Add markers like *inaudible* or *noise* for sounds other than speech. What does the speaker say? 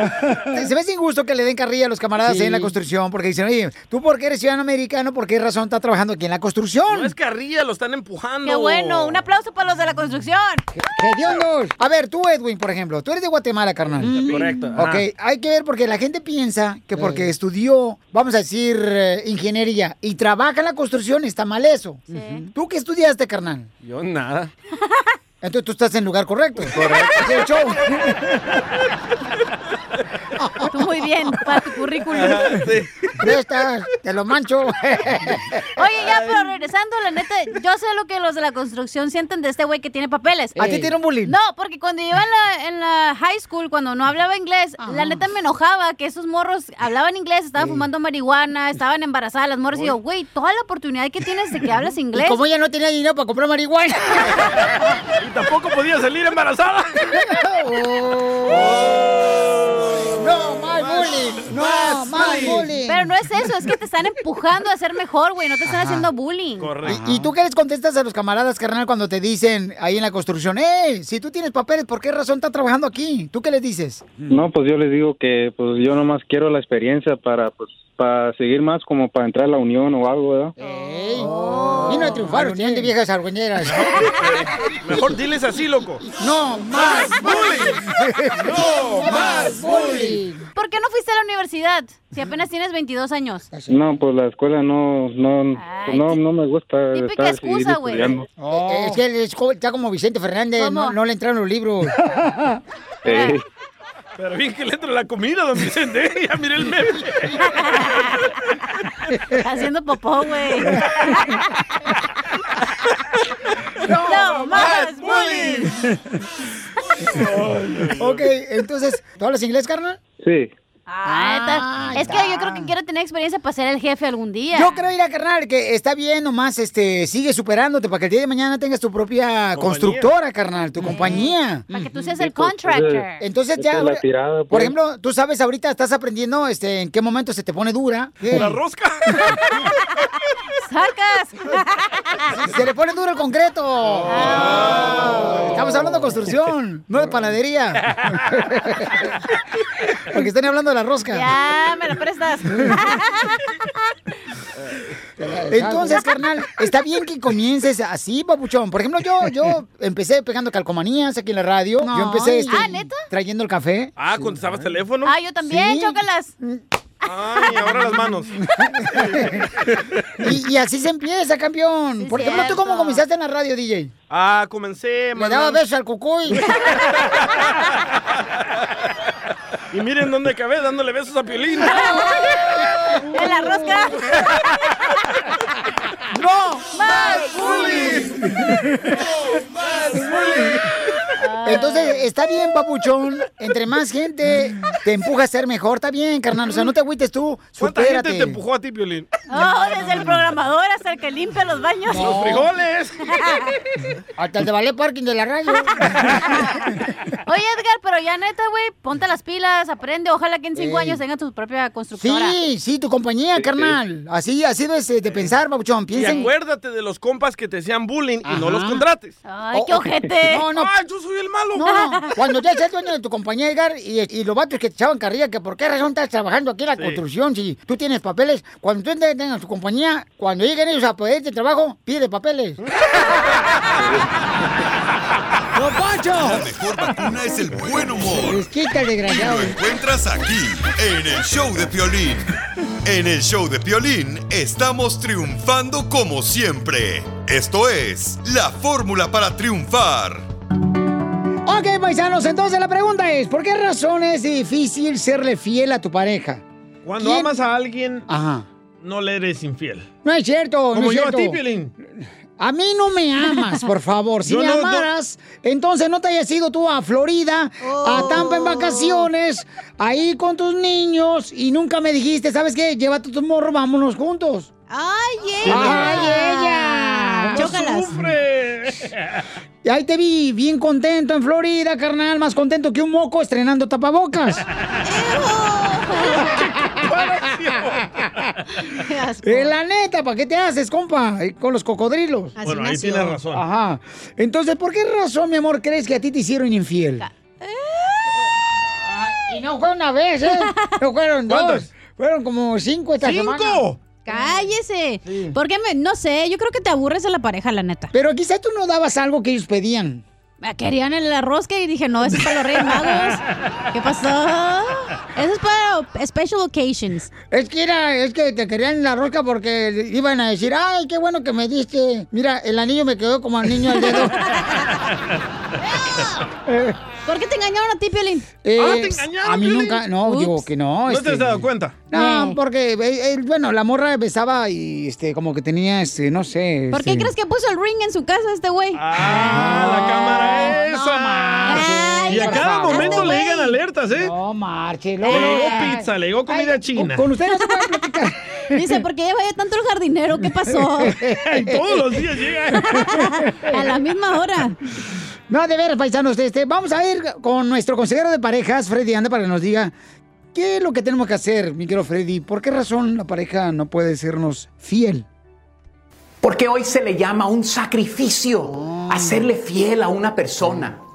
güey. Se se me hace injusto que le den carrilla a los camaradas ahí en la construcción porque dicen, oye, ¿tú por qué eres ciudadano americano? ¿Por qué razón estás trabajando aquí en la construcción? Es carrilla, lo están empujando. Qué bueno, un aplauso para los de la construcción. ¡Hediondos! A ver, tú, Edwin, por ejemplo, tú eres de Guatemala, carnal. Mm. Correcto, ajá. Ok, hay que ver porque la gente piensa que porque estudió, vamos a decir, eh, ingeniería y trabaja en la construcción, está mal eso. ¿Tú qué *laughs* estudiaste, carnal? *laughs* Yo nada. Entonces tú estás en lugar correcto. Correcto. el show. Tú muy bien, para tu currículum. Ya está, te lo mancho. *laughs* Oye, ya, pero regresando, la neta, yo sé lo que los de la construcción sienten de este güey que tiene papeles. ¿A ti te dieron bullying? No, porque cuando yo iba en la, en la high school, cuando no hablaba inglés, la neta me enojaba que esos morros hablaban inglés, estaban fumando marihuana, estaban embarazadas las morras. Y yo, güey, toda la oportunidad que tienes de que hablas inglés. Y como ella no tenía dinero para comprar marihuana. Y tampoco podía salir embarazada. Oh. No, my bullying. No, my bullying. Pero no es eso, es que te están empujando a ser mejor, güey, no te están Ajá. haciendo bullying. ¿Y, y tú qué les contestas a los camaradas, carnal, cuando te dicen ahí en la construcción, hey, si tú tienes papeles, ¿por qué razón estás trabajando aquí? ¿Tú qué les dices? No, pues yo les digo que pues yo nomás quiero la experiencia para pues para seguir más como para entrar a la unión o algo, ¿verdad? Vino a triunfar, unión de viejas argüeñeras. Mejor diles así, loco. No más *laughs* bullying. No más bullying. ¿Por qué no fuiste a la universidad si apenas tienes 22 años? No, pues la escuela no no pues, no, no me gusta típica estar seguir excusa, güey. estudiando. Es que él es jo- está como Vicente Fernández, no, no le entraron los *laughs* libros. Eh, Pero bien que le entra la comida, don Vicente. ¿eh? Ya miré el meme. *laughs* Haciendo popó, güey. No, más bullying. ok, entonces, ¿tú hablas inglés, carnal? sí. Ah, está- es que yo creo que quiero tener experiencia para ser el jefe algún día. Yo creo ir a carnal, que está bien nomás, este, sigue superándote para que el día de mañana tengas tu propia constructora, carnal, tu compañía. Para que tú seas el contractor. Entonces ya, ahora- por ejemplo, tú sabes ahorita, estás aprendiendo este, en qué momento se te pone dura. La rosca. ¡Sacas! Se le pone duro el concreto. Oh. Estamos hablando de construcción, no de panadería. Porque están hablando de la rosca. Ya, me *laughs* la prestas. *laughs* Entonces, carnal, está bien que comiences así, papuchón. Por ejemplo, yo, yo empecé pegando calcomanías aquí en la radio. No. Yo empecé este, Ah, ¿neta? trayendo el café. Ah, contestabas teléfono. Ah, yo también, chócalas. Ay, ahora las manos. Y, y así se empieza, campeón. Por ejemplo, ¿tú cómo comenzaste en la radio, DJ? Ah, comencé. Le daba mandando- besos al cucuy. Y miren dónde acabé dándole besos a Piolín. ¡En la rosca! ¡No! ¡Más bullying! Entonces, está bien, papuchón. Entre más gente te empuja a ser mejor, está bien, carnal. O sea, no te agüites tú. ¿Cuánta Supérate. gente te empujó a ti, Piolín? Oh, desde el programador hasta el que limpia los baños. Los frijoles. Hasta el de Ballet Parking de *laughs* la radio. *laughs* Oye, Edgar, pero ya neta, güey, ponte las pilas, aprende. Ojalá que en cinco años tengas tu propia constructora. Sí, sí, tu compañía, carnal. Así, así debes eh, de pensar, papuchón. Y Piensa en- acuérdate de los compas que te hacían bullying y no Ajá. los contrates. Ay, qué ojete. Oh, No, no. Ay, yo soy el malo. No, no. Cuando ya seas dueño de tu compañía, Edgar, y, y los vatos que te echaban carrilla, que por qué razón estás trabajando aquí en la Sí. construcción si tú tienes papeles. Cuando tú te- tengas tu compañía, cuando lleguen ellos a pedirte trabajo, *laughs* pide papeles. ¡Don La mejor vacuna es el buen humor. Les quita el Y desgraciado. lo encuentras aquí, en el show de Piolín. En el show de Piolín estamos triunfando como siempre. Esto es la fórmula para triunfar. Ok, paisanos, entonces la pregunta es, ¿por qué razón es difícil serle fiel a tu pareja? Cuando ¿Quién? amas a alguien, Oh, Ajá. no le eres infiel. No es cierto, no Como es yo a cierto. ti, Piolín. A mí no me amas, por favor. Si Yo me no- no- amaras, entonces no te hayas ido tú a Florida, Oh. a Tampa en vacaciones, ahí con tus niños y nunca me dijiste, ¿sabes qué? Llévate tu morro, vámonos juntos. ¡Ay, ella! ¡Ay, ella! Chócalas. *laughs* Y ahí te vi bien contento en Florida, carnal, más *laughs* contento que un moco estrenando tapabocas. Eh, la neta, ¿para qué te haces, compa? Eh, Con los cocodrilos. Así Bueno, ahí nació. tienes razón. Ajá. Entonces, ¿por qué razón, mi amor, crees que a ti te hicieron infiel? Y no fue una vez, ¿eh? No fueron dos. ¿Cuántas? Fueron como cinco esta semana. ¡Cállese! ¿Por qué me.? No sé, yo creo que te aburres de la pareja, la neta. Pero quizá tú no dabas algo que ellos pedían. Querían el arroz que dije, no, eso es para los Reyes Magos. ¿Qué pasó? Ah, Eso es para special occasions. Es que era, es que te querían en la roca porque iban a decir, ay, qué bueno que me diste. Mira, el anillo me quedó como al niño al dedo. *laughs* ¿Por qué te engañaron a ti, Piolín? Eh, Ah, A mí nunca, no, digo que no. ¿No te has dado cuenta? No, porque, eh, eh, bueno, la morra besaba y, este, como que tenía, este, no sé. ¿Por qué este- crees que puso el ring en su casa este güey? ¡Ah, la cámara esa! y a por cada favor. momento le Este Güey. llegan alertas, ¿eh? No marche, Le luego, llegó luego- pizza, le llegó comida china. Con usted no se puede platicar. Dice, ¿por qué vaya tanto el jardinero? *laughs* ¿Qué pasó? Y todos los días llega. A la misma hora. No, de veras, paisanos. Este, vamos a ir con nuestro consejero de parejas, Freddy Anda, para que nos diga qué es lo que tenemos que hacer, mi querido Freddy. ¿Por qué razón la pareja no puede sernos fiel? Porque hoy se le llama un sacrificio, hacerle fiel a una persona.